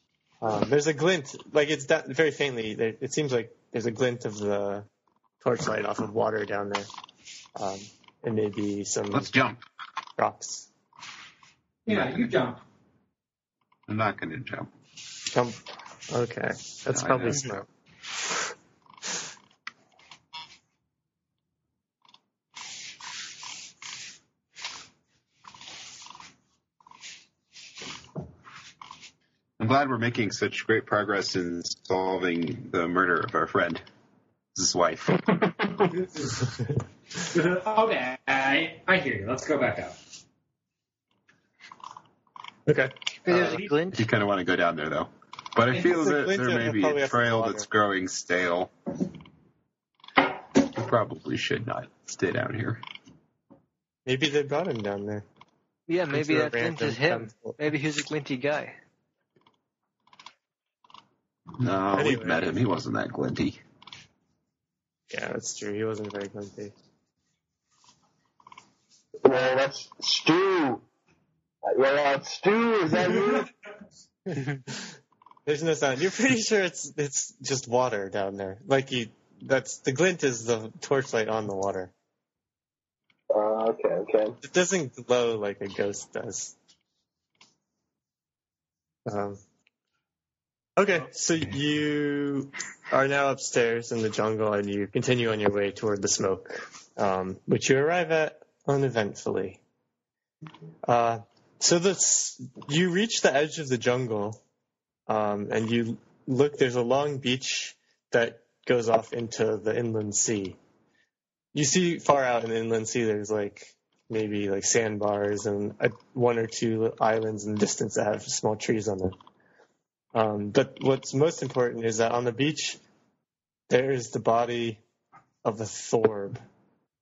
Um, there's a glint, like it's da- very faintly. There, it seems like there's a glint of the torchlight off of water down there, um, and maybe some let's jump. rocks. Yeah, you jump. I'm not going to jump. Jump. Okay, that's No, I probably smart. know. I'm glad we're making such great progress in solving the murder of our friend, his wife. okay, I, I hear you. Let's go back up. Okay. There's a Uh, glint. You kind of want to go down there though. But I It's feel like that there later, may I'll be probably a have to trail water. that's growing stale. We probably should not stay down here. Maybe they brought him down there. Yeah, maybe Into a that glint random is him. temple. Maybe he's a glinty guy. No, Anyway. we've met him. He wasn't that glinty. Yeah, that's true. He wasn't very grumpy. Well, that's Stu. Well, that's Stu. Is that you? There's no sound. You're pretty sure it's it's just water down there. Like you, that's the glint is the torchlight on the water. Uh, okay, okay. It doesn't glow like a ghost does. Um. Okay, so you are now upstairs in the jungle, and you continue on your way toward the smoke, um, which you arrive at uneventfully. Uh, so this, you reach the edge of the jungle, um, and you look. There's a long beach that goes off into the inland sea. You see far out in the inland sea. There's like maybe like sandbars and uh one or two islands in the distance that have small trees on them. Um, but what's most important is that on the beach, there is the body of a thorb,